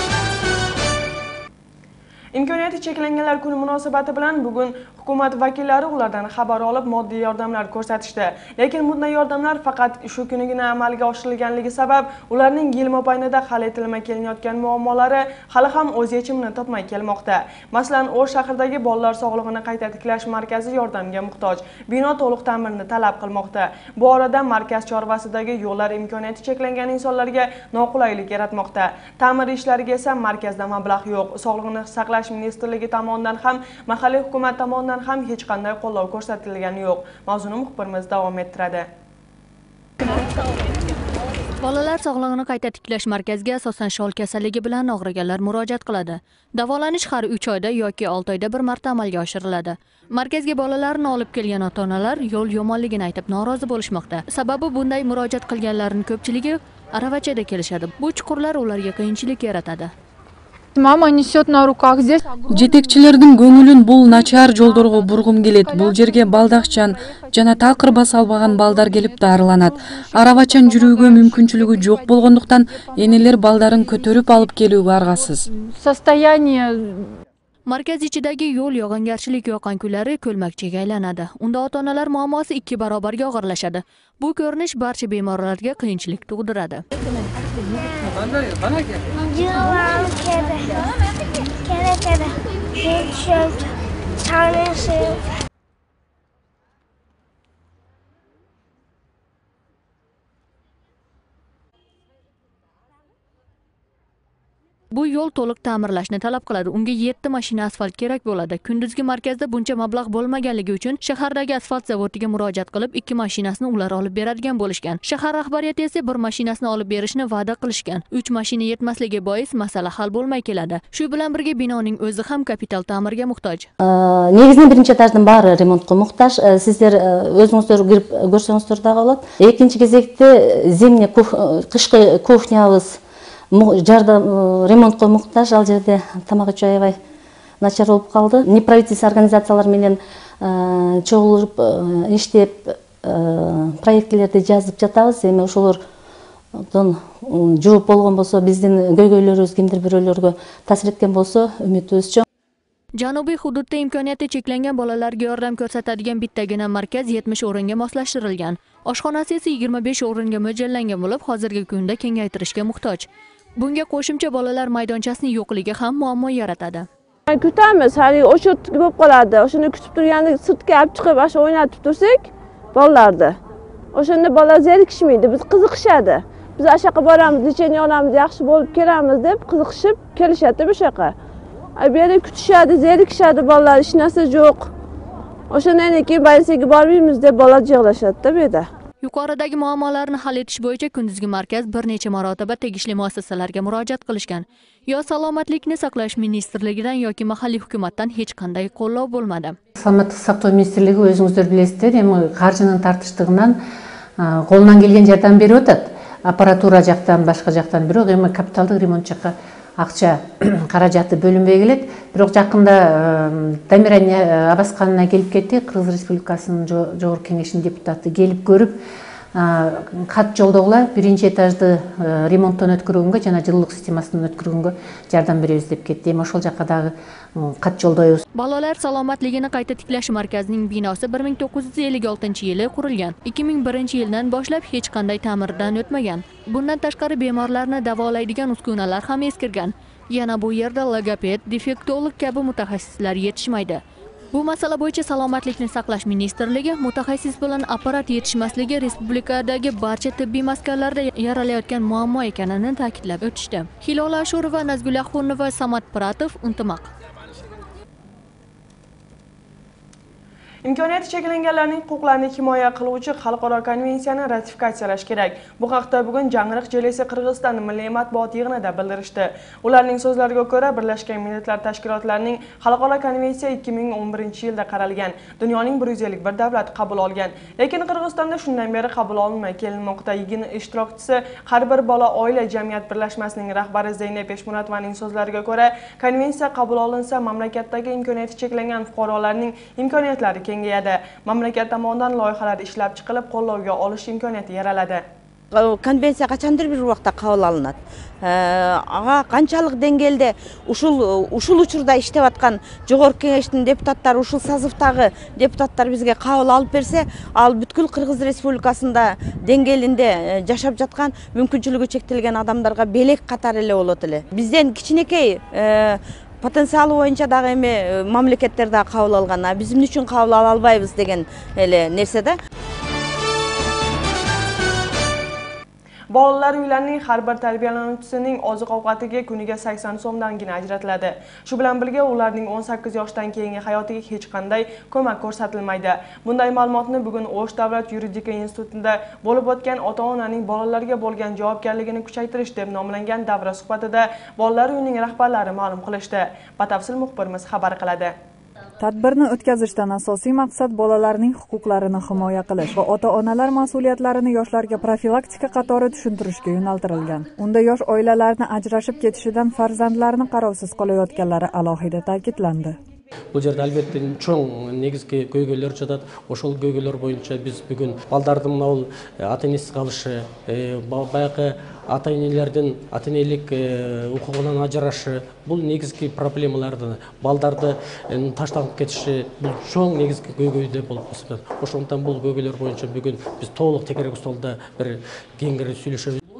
cheklanganlar kuni munosabati bilan bugun hukumat vakillari ulardan xabar olib moddiy yordamlar ko'rsatishdi. Lekin bunday yordamlar faqat shu kunigina amalga oshirilganligi sabab ularning yil mobaynida hal etilmay kelinayotgan muammolari hali ham o'z yechimini topmay kelmoqda. Masalan o'sh shahridagi bolalar sog'lig'ini qayta tiklash markazi yordamga muhtoj. Bino to'liq ta'mirni talab qilmoqda. Bu orada markaz chorvasidagi yo'llar imkoniyati cheklangan insonlarga noqulaylik yaratmoqda. Ta'mir ishlariga esa markazda mablag' yo'q. Sog'liqni saqlash ministrligi tomonidan ham mahalliy hukumat tomonidan ham hech qanday qo'llov ko'rsatilgani yo'q. Mavzuni muxbirimiz davom ettiradi. Bolalar sog'lig'ini qayta tiklash markaziga asosan shol kasalligi bilan og'riganlar murojaat qiladi. Davolanish har uch oyda yoki olti oyda bir marta amalga oshiriladi. Markazga bolalarini olib kelgan ota onalar yo'l yomonligini aytib norozi bo'lishmoqda. Sababi bunday murojaat qilganlarning ko'pchiligi aravachada kelishadi. Bu chuqurlar ularga qiyinchilik yaratadi. Мама несет на руках. Здесь жетекчилердин көңүлүн бул начар жолдорго бургум келет бул жерге балдакчан жана такыр баса албаган балдар келип дарыланат арабачан жүрүүгө мүмкүнчүлүгү жок болгондуктан энелер балдарын көтөрүп алып келүүгө аргасыз состояние markaz ichidagi yo'l yog'ingarchilik yoqqan kunlari ko'lmakchaga aylanadi. Unda ota onalar muammosi ikki barobarga og'irlashadi. Bu ko'rinish barcha bemorlarga qiyinchilik tug'diradi. Juwan kere, kere. Kere, genç Tanrı'nın bu yo'l to'liq ta'mirlashni talab qiladi. Unga yetti mashina asfalt kerak bo'ladi. Kunduzgi markazda buncha mablag' bo'lmaganligi uchun shahardagi asfalt zavodiga murojaat qilib ikki mashinasini ular olib beradigan bo'lishgan. Shahar rahbariyati esa bir mashinasini olib berishni va'da qilishgan. Uch mashina yetmasligi bois masala hal bo'lmay keladi. Shu bilan birga binoning o'zi ham kapital ta'mirga muhtoj. Негизинен биринчи этаждын баары ремонтқа мұқтаж сіздер өзіңіздер кіріп көрсеңіздер дағы болады екінші кезекте зимний қышқы кухнябыз жардам ремонтко муктаж ал жерде тамак ичүү аябай начар болуп калды неправительственный организациялар менен чогулуп иштеп проектилерди жазып жатабыз эми ошолордон жооп болгон болсо биздин көйгөйлөрүбүз кимдир бирөөлөргө таасир эткен болсо үмүтүбүз чоң. Janubiy hududda imkoniyati cheklangan bolalarga yordam ko'rsatadigan bittagina markaz 70 o'ringa moslashtirilgan oshxonasi esa 25 o'ringa mo'ljallangan bo'lib hozirgi kunda kengaytirishga muhtoj bunga qo'shimcha bolalar maydonchasining yo'qligi ham muammo yaratadi. Kutamiz haligi o'sha bo'lib qoladi. O'shani kutib turganda sirtga olib chiqib ana o'ynatib tursak bolalarni. O'shanda bolalar zerikishmaydi biz qiziqishadi. Biz ana yoqqa boramiz lechение olamiz yaxshi bo'lib kelamiz deb qiziqishib kelishadi bu yoqqa bu yerda kutishadi zerikishadi bolalar hech narsa yo'q. O'shandan keyin больницаga bormaymiz deb bolalar yig'lashadida bu yerda yuqoridagi muammolarni hal etish bo'yicha kunduzgi markaz bir necha marotaba tegishli muassasalarga murojaat qilishgan. Yo salomatlikni saqlash ministrligidan yoki mahalliy hukumatdan hech qanday qo'llov bo'lmadi. Salomatlik сактоо министрлиги өзүңүздөр билесиздер эми каржынын тартыштыгынан колунан келген жардам берип атат аппаратура жактан башка жактан бирок эми капиталдык ремонт жакка акча каражаты бөлүнбөй келет. Бирок жакында дамир абасканына келип кетти. Кыргыз республикасынын жогорку кеңешинин депутаты келип көрүп кат жолдогула биринчи этажды ремонттон өткөргөнгө жана жылуулук системасынан өткөргөнгө жардам беребиз деп кетти эми ошол жака дагы кат жолдойбуз балалар саламаттыгын кайта тиклеш марказынын бинасы бир миң токуз жүз элүү алтынчы жылы курулган эки миң биринчи жылдан баштап эч кандай тамирдан өтмөгөн bundan tashqari bemorlarni davolaydigan ускуналар ham эскирген yana bu жерде логопед defektolog kabi мутахассислар yetishmaydi. Bu masala bo'yicha salomatlikni saqlash ministrligi mutaxassis bilan apparat yetishmasligi respublikadagi barcha tibbiy maskanlarda yaralayotgan muammo ekanini ta'kidlab o'tishdi. Hilola ashurova nazgul axunova samat piratov intimaq imkoniyati cheklanganlarning huquqlarini himoya qiluvchi xalqaro konvensiyani ratifikatsiyalash kerak. Bu haqda bugun jangriq jelesi qirg'iziston milliy matbuot yig'inida bildirishdi. Ularning so'zlariga ko'ra birlashgan millatlar tashkilotlarining xalqaro konvensiya 2011 yilda qaralgan. Dunyoning 151 davlat qabul olgan. Lekin qirg'izistonda shundan beri qabul olinmay kelinmoqda yig'in ishtirokchisi har bir bola oila jamiyat birlashmasining rahbari zaynab eshmuratovaning so'zlariga ko'ra konvensiya qabul olinsa mamlakatdagi imkoniyati cheklangan fuqarolarning imkoniyatlari kengayadi mamlakat tomonidan loyihalar ishlab chiqilib qo'llovga olish imkoniyati yaraladi. Конвенция качандыр бир убакта кабыл алынат ага канчалык деңгээлде ушул ушул учурда иштеп аткан жогорку кеңештин депутаттары ушул созывдагы депутаттар бизге кабыл алып берсе ал бүткүл кыргыз республикасында деңгээлинде жашап жаткан мүмкүнчүлүгү чектелген адамдарга белек катары эле болот эле бизден кичинекей потенциалы боюнча дагы эми мамлекеттер дагы кабыл алган а биз эмне үчүн кабыл ала албайбыз деген эле нерсе да. Bolalar uylarining har bir tarbiyalanuvchisining oziq ovqatiga kuniga 80 so'mdangina ajratiladi. Shu bilan birga ularning 18 yoshdan keyingi hayotiga hech qanday ko'mak ko'rsatilmaydi. Bunday ma'lumotni bugun o'sh davlat yuridika institutida bo'lib o'tgan ota onaning bolalarga bo'lgan javobgarligini kuchaytirish deb nomlangan davra suhbatida bolalar uyining rahbarlari ma'lum qilishdi. Batafsil muxbirimiz xabar qiladi. Tadbirni o'tkazishdan asosiy maqsad bolalarning huquqlarini himoya qilish va ota onalar mas'uliyatlarini yoshlarga profilaktika qatori tushuntirishga yo'naltirilgan. Unda yosh oilalarni ajrashib ketishidan farzandlarini qarovsiz qolayotganlari alohida ta'kidlandi. Бул жерде албетте чоң негизги көйгөйлөр жатат ошол көйгөйлөр боюнча биз бүгүн балдардын мына бул ата энесиз калышы баягы ата энелердин ата энелик укугунан ажырашы бул негизги проблемаларды балдарды ташталып кетиши бул чоң негизги көйгөй деп болуп эсептелет ошондуктан бул көйгөйлөр боюнча бүгүн биз толук текерек столдо бир кеңири сүйлөшөбүз